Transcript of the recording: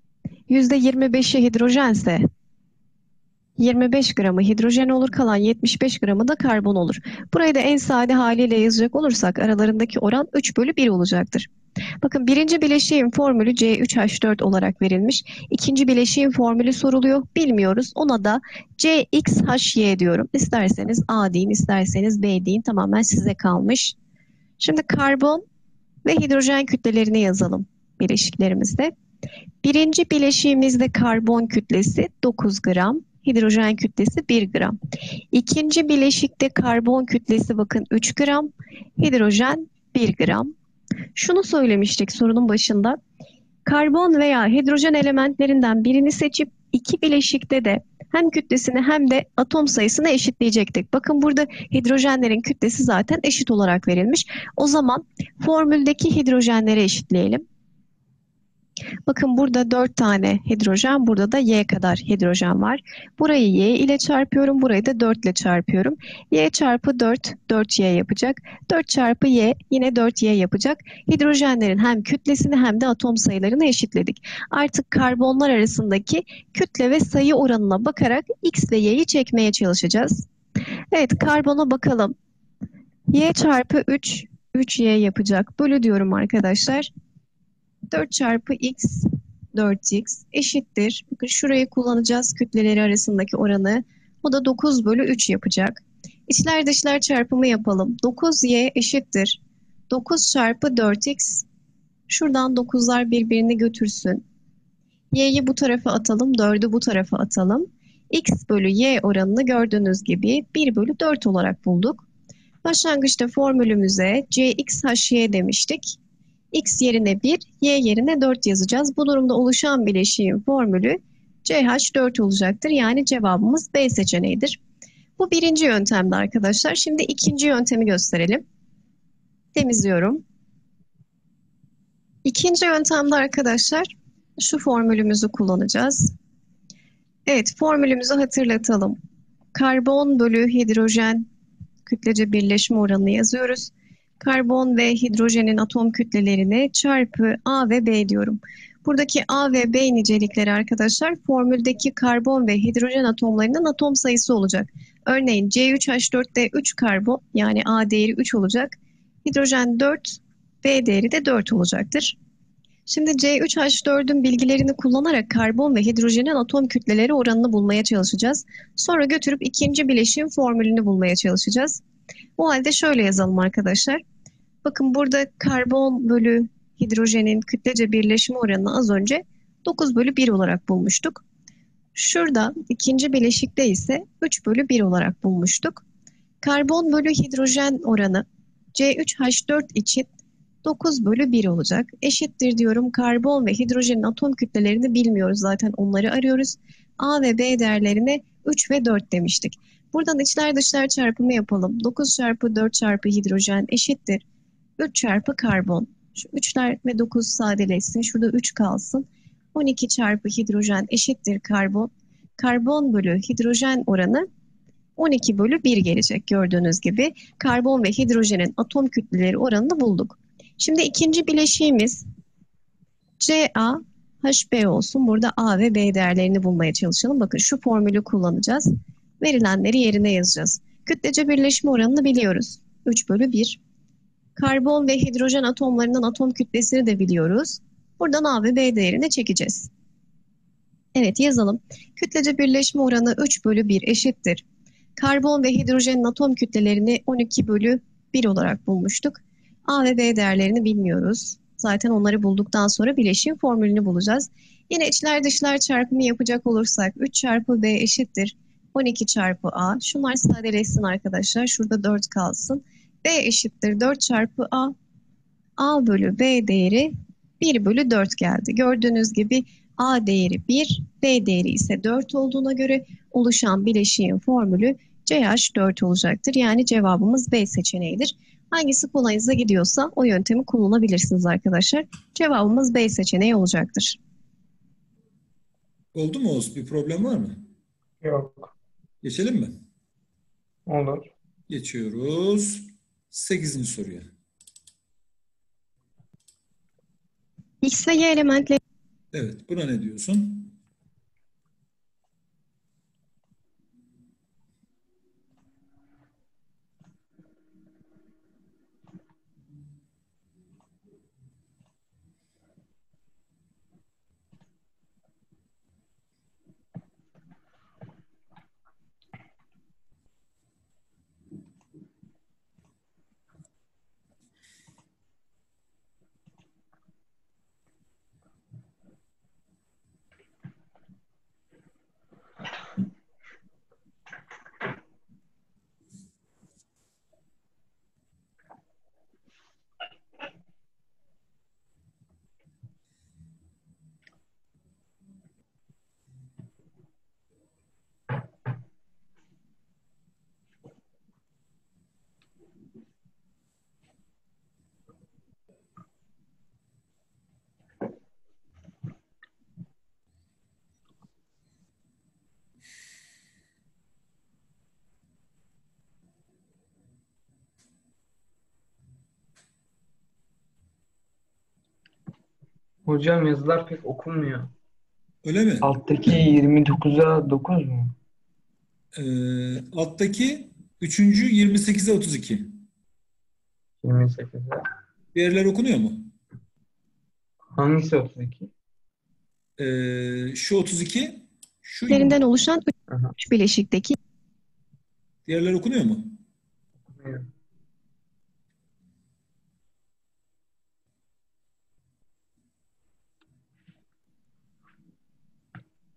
%25'i hidrojense 25 gramı hidrojen olur, kalan 75 gramı da karbon olur. Burayı da en sade haliyle yazacak olursak aralarındaki oran 3 bölü 1 olacaktır. Bakın birinci bileşiğin formülü C3H4 olarak verilmiş. İkinci bileşiğin formülü soruluyor. Bilmiyoruz. Ona da CXHY diyorum. İsterseniz A deyin, isterseniz B deyin. Tamamen size kalmış. Şimdi karbon ve hidrojen kütlelerini yazalım bileşiklerimizde. Birinci bileşiğimizde karbon kütlesi 9 gram, hidrojen kütlesi 1 gram. İkinci bileşikte karbon kütlesi bakın 3 gram, hidrojen 1 gram. Şunu söylemiştik sorunun başında. Karbon veya hidrojen elementlerinden birini seçip iki bileşikte de hem kütlesini hem de atom sayısını eşitleyecektik. Bakın burada hidrojenlerin kütlesi zaten eşit olarak verilmiş. O zaman formüldeki hidrojenleri eşitleyelim. Bakın burada 4 tane hidrojen, burada da Y kadar hidrojen var. Burayı Y ile çarpıyorum, burayı da 4 ile çarpıyorum. Y çarpı 4, 4Y yapacak. 4 çarpı Y yine 4Y yapacak. Hidrojenlerin hem kütlesini hem de atom sayılarını eşitledik. Artık karbonlar arasındaki kütle ve sayı oranına bakarak X ve Y'yi çekmeye çalışacağız. Evet, karbona bakalım. Y çarpı 3, 3Y yapacak. Bölü diyorum arkadaşlar. 4 çarpı x 4x eşittir. Bakın şurayı kullanacağız kütleleri arasındaki oranı. O da 9 bölü 3 yapacak. İçler dışlar çarpımı yapalım. 9y eşittir. 9 çarpı 4x. Şuradan 9'lar birbirini götürsün. y'yi bu tarafa atalım. 4'ü bu tarafa atalım. x bölü y oranını gördüğünüz gibi 1 bölü 4 olarak bulduk. Başlangıçta formülümüze cxhy demiştik x yerine 1, y yerine 4 yazacağız. Bu durumda oluşan bileşiğin formülü CH4 olacaktır. Yani cevabımız B seçeneğidir. Bu birinci yöntemdi arkadaşlar. Şimdi ikinci yöntemi gösterelim. Temizliyorum. İkinci yöntemde arkadaşlar şu formülümüzü kullanacağız. Evet formülümüzü hatırlatalım. Karbon bölü hidrojen kütlece birleşme oranını yazıyoruz karbon ve hidrojenin atom kütlelerini çarpı A ve B diyorum. Buradaki A ve B nicelikleri arkadaşlar formüldeki karbon ve hidrojen atomlarının atom sayısı olacak. Örneğin C3H4'te 3 karbon yani A değeri 3 olacak. Hidrojen 4, B değeri de 4 olacaktır. Şimdi C3H4'ün bilgilerini kullanarak karbon ve hidrojenin atom kütleleri oranını bulmaya çalışacağız. Sonra götürüp ikinci bileşiğin formülünü bulmaya çalışacağız. O halde şöyle yazalım arkadaşlar. Bakın burada karbon bölü hidrojenin kütlece birleşme oranını az önce 9 bölü 1 olarak bulmuştuk. Şurada ikinci bileşikte ise 3 bölü 1 olarak bulmuştuk. Karbon bölü hidrojen oranı C3H4 için 9 bölü 1 olacak. Eşittir diyorum karbon ve hidrojenin atom kütlelerini bilmiyoruz zaten onları arıyoruz. A ve B değerlerine 3 ve 4 demiştik. Buradan içler dışlar çarpımı yapalım. 9 çarpı 4 çarpı hidrojen eşittir. 3 çarpı karbon. Şu 3'ler ve 9 sadeleşsin. Şurada 3 kalsın. 12 çarpı hidrojen eşittir karbon. Karbon bölü hidrojen oranı 12 bölü 1 gelecek gördüğünüz gibi. Karbon ve hidrojenin atom kütleleri oranını bulduk. Şimdi ikinci bileşiğimiz Ca HB olsun. Burada A ve B değerlerini bulmaya çalışalım. Bakın şu formülü kullanacağız. Verilenleri yerine yazacağız. Kütlece birleşme oranını biliyoruz. 3 bölü 1. Karbon ve hidrojen atomlarının atom kütlesini de biliyoruz. Buradan A ve B değerini çekeceğiz. Evet yazalım. Kütlece birleşme oranı 3 bölü 1 eşittir. Karbon ve hidrojenin atom kütlelerini 12 bölü 1 olarak bulmuştuk. A ve B değerlerini bilmiyoruz. Zaten onları bulduktan sonra bileşim formülünü bulacağız. Yine içler dışlar çarpımı yapacak olursak 3 çarpı B eşittir 12 çarpı A. Şunlar sadeleşsin arkadaşlar. Şurada 4 kalsın. B eşittir 4 çarpı A. A bölü B değeri 1 bölü 4 geldi. Gördüğünüz gibi A değeri 1, B değeri ise 4 olduğuna göre oluşan bileşiğin formülü CH4 olacaktır. Yani cevabımız B seçeneğidir. Hangisi kolayınıza gidiyorsa o yöntemi kullanabilirsiniz arkadaşlar. Cevabımız B seçeneği olacaktır. Oldu mu Oğuz? Bir problem var mı? Yok. Geçelim mi? Olur. Geçiyoruz. 8. soruya. X ve Y elementleri Evet, buna ne diyorsun? Hocam yazılar pek okunmuyor. Öyle mi? Alttaki 29'a 9 mu? Ee, alttaki üçüncü 28'e 32. 28'e. Diğerler okunuyor mu? Hangisi 32? Ee, şu 32, şu Lerinden oluşan Aha. üç bileşikteki diğerler okunuyor mu? Okunuyor.